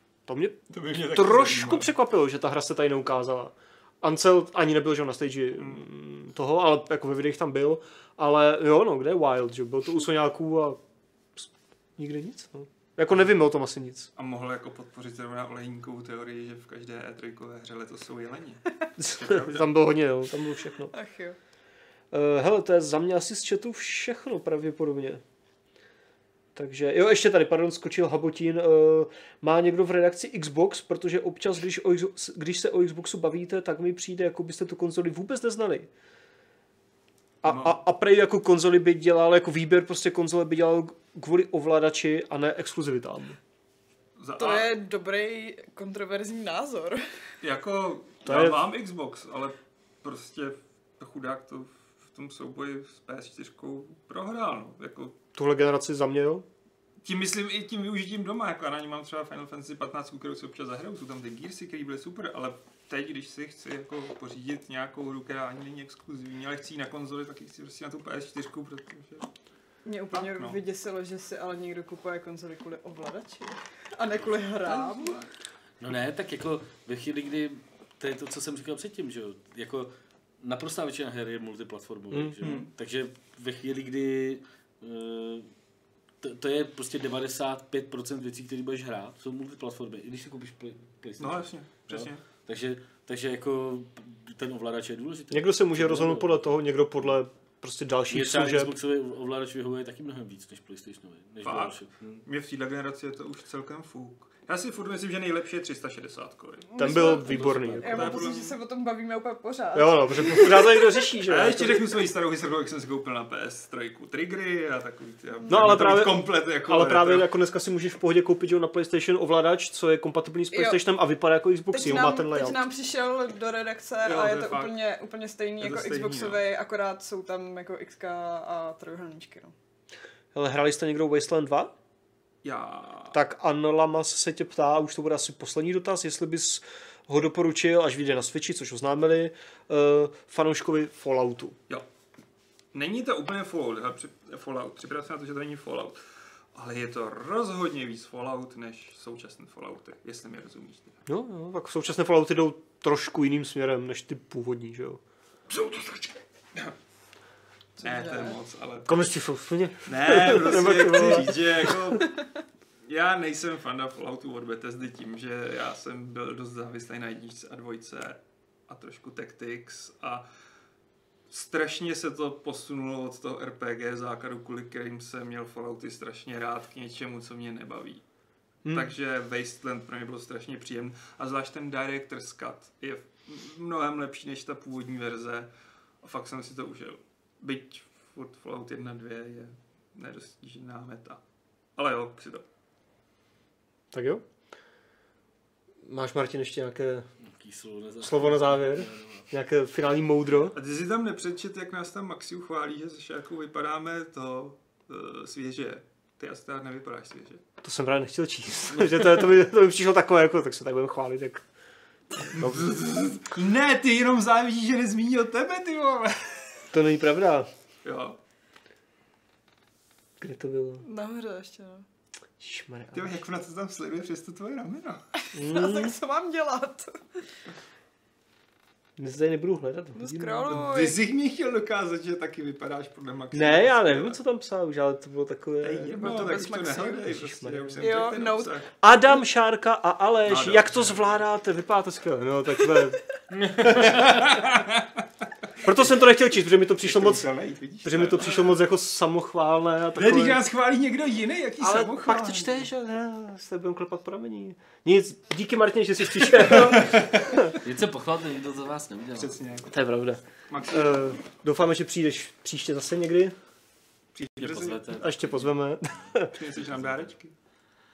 To mě To by mě taky trošku zajímalo. překvapilo, že ta hra se tady neukázala. Ancel ani nebyl, že jo, na stage toho, ale jako ve videích tam byl. Ale jo, no, kde je Wild, že jo? byl to u Soňáků a ps, nikde nic. No. Jako nevím o tom asi nic. A mohl jako podpořit zrovna olejníkovou teorii, že v každé E3 hře letos jsou jeleni. tam bylo hodně, jo, tam bylo všechno. Ach jo. Eh, Hele, to je za mě asi z chatu všechno pravděpodobně. Takže, jo, ještě tady, pardon, skočil Habotín. eh, Má někdo v redakci Xbox, protože občas, když, o, Xbox- když se o Xboxu bavíte, tak mi přijde, jako byste tu konzoli vůbec neznali. A, No. a, a prej jako konzoli by dělal, jako výběr prostě konzole by dělal kvůli ovladači a ne exkluzivitám. Za To A je dobrý kontroverzní názor. Jako, To to já je- je... mám Xbox, ale prostě to chudák to v tom souboji s PS4 prohrál, no. Jako, Tuhle generaci za mě, jo? tím myslím i tím využitím doma, jako já na ní mám třeba Final Fantasy 15, kterou si občas zahraju, jsou tam ty Gearsy, které byly super, ale teď, když si chci jako pořídit nějakou hru, která ani není exkluzivní, ale chci ji na konzoli, tak ji chci prostě na tu PS4, protože Mě úplně Tak no. vyděsilo, že si ale někdo kupuje konzoli kvůli ovladači a ne kvůli hrám. No ne, tak jako ve chvíli, kdy to je to, co jsem říkal předtím, že jo, jako naprostá většina her je multiplatformových, Mm, že jo? takže ve chvíli, kdy eh, to, to je prostě 95% věcí, které budeš hrát, jsou multiplatformy, i když si koupíš play, PlayStation. No jasně, přesně. Jo? Takže, takže jako ten ovladač je důležitý. Někdo se může To rozhodnout bylo- podle toho, někdo podle prostě Mě dalších třeba služeb. Xboxový ovladač vyhovuje taky mnohem víc než PlayStationový. Než Fakt? ovladač. Hm. Mně v téhle generaci je to už celkem fuk. Já si furt myslím, že nejlepší je 360 kory. Ten My byl jsme- výborný. to- jako. To Já je mám pocit, podle že mě- se o tom bavíme úplně pořád. Jo, no, protože pořád to někdo řeší, že A jo? já jako. ještě řeknu svoji starou historii, jak jsem si koupil na PS3 triggery a takový ty. a No, ale měl to být právě- komplet jako Ale právě retro. jako dneska si můžeš v pohodě koupit jo, na PlayStation ovladač, co je kompatibilní s Jo. PlayStationem a vypadá jako Xbox, Teď jo, má nám, ten teď layout. nám přišel do redakce Jo, a to je je to fakt. úplně, úplně stejný Je to jako stejný, no. Xboxový, akorát jsou tam jako XK a trojuhelníčky. No. Hele, hráli jste někdo Wasteland 2? Já... Tak Anna Lamas se tě ptá, už to bude asi poslední dotaz, jestli bys ho doporučil, až vyjde na Switchi, což oznámili, uh, fanouškovi Falloutu. Jo. Není to úplně Fallout, ale při- Fallout. Připadá se na to, že to není Fallout. Ale je to rozhodně víc Fallout, než současné Fallouty, jestli mi rozumíš. Teda. No, jo, tak současné Fallouty jdou trošku jiným směrem, než ty původní, že jo. Jsou to sračky. Ne, to je moc, ale... Komunisti jsou svině. Ne, Nebo ty prostě vole. chci říct, že jako... Já nejsem fanda Falloutu od Bethesdy tím, že já jsem byl dost závislý na jedničce a dvojce a trošku Tactics a strašně se to posunulo od toho RPG základu, kvůli kterým jsem měl Fallouty strašně rád k něčemu, co mě nebaví. Hmm. Hmm. Takže Wasteland pro mě byl strašně příjemný a zvlášť ten Director's Cut je mnohem lepší než ta původní verze a fakt jsem si to užil. Byť furt Fallout 1 2 je nedostižná meta. Ale jo, si to. Tak jo. Máš, Martin, ještě nějaké, Nějaký slovo na závěr. Slovo na závěr? Jo, jo. nějaké finální moudro? A ty si tam nepřečet, jak nás tam Maxiu chválí, že se šákou vypadáme to uh, svěže. Ty asi teda nevypadáš svěže. To jsem právě nechtěl číst, že to, to, by, to by přišlo takové, jako, tak se tak budeme chválit, jak... No, Ne, ty jenom závidíš, že nezmínil tebe, ty vole. to není pravda. Jo, Kde to bylo? Nahoře ještě, no. Ježišmarja. Mm, ty vole, jak ona to tam sleduje přes to tvoje rameno. Mm. A tak co mám dělat? Dnes tady nebudu hledat. No hodinu. Ty scrolluj. jsi mi chtěl dokázat, že taky vypadáš podle Maxiu. Ne, já nevím, co tam psal už, ale to bylo takové... Ej, jedno, No, to tak bez už to Maxia. nehledej, prostě, já už jsem Jo, řekl ten note. obsah. Adam, Šárka a Aleš, No, jak dobře. to zvládáte? Vypadá to skvěle. No, takhle. Proto jsem to nechtěl číst, protože mi to přišlo moc, musel najít, vidíš protože mi to přišlo moc jako samochválné a Ne, když takové. nás chválí někdo jiný, jaký Ale samochvál. pak to čteš a ne, se budeme klepat po rameni. Nic, díky Martině, že jsi přišel. Jít se pochvat, nikdo za vás neudělal. Přesně. to je pravda. Max, Eh, doufáme, že přijdeš příště zase někdy Mě příště brzy pozvete. a ještě pozveme. přineseš nám dárečky.